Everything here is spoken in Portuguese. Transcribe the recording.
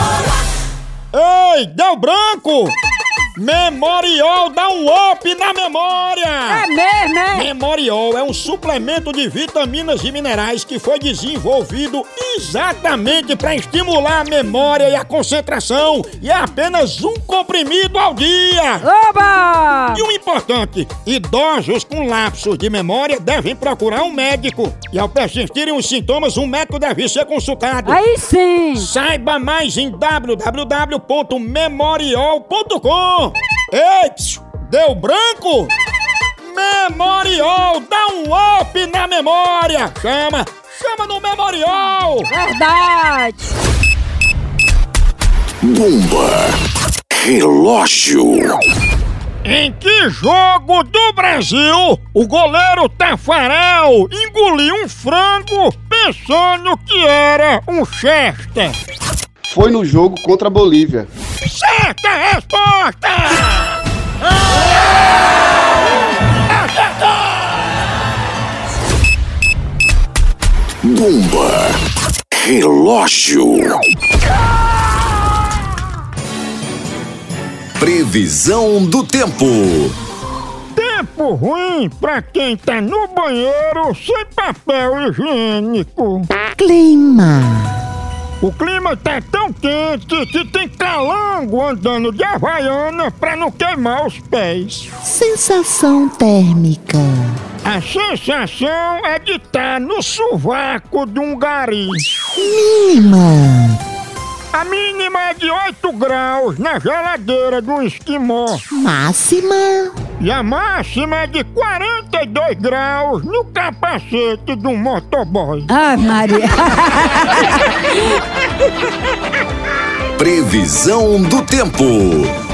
Ei, deu branco! Memorial dá um up na memória! É mesmo, é? Memorial é um suplemento de vitaminas e minerais que foi desenvolvido exatamente para estimular a memória e a concentração e é apenas um comprimido ao dia! Oba! E o importante, idosos com lapsos de memória devem procurar um médico e ao persistirem os sintomas, um médico deve ser consultado. Aí sim! Saiba mais em www.memorial.com. Ei, psiu, deu branco? Memorial, dá um up na memória. Chama, chama no Memorial. Verdade! Bomba. Relógio. Em que jogo do Brasil o goleiro Tafarel engoliu um frango pensando que era um chester? Foi no jogo contra a Bolívia. Certa resposta! Bomba. Relógio. Previsão do tempo. Tempo ruim pra quem tá no banheiro sem papel higiênico. Clima. O clima tá tão quente que tem calango andando de havaiana pra não queimar os pés. Sensação térmica. A sensação é de estar no sovaco de um gari. Mínima. A mínima é de 8 graus na geladeira do esquimó. Máxima. E a máxima é de 42 graus no capacete do motoboy. Ai, Maria! Previsão do tempo.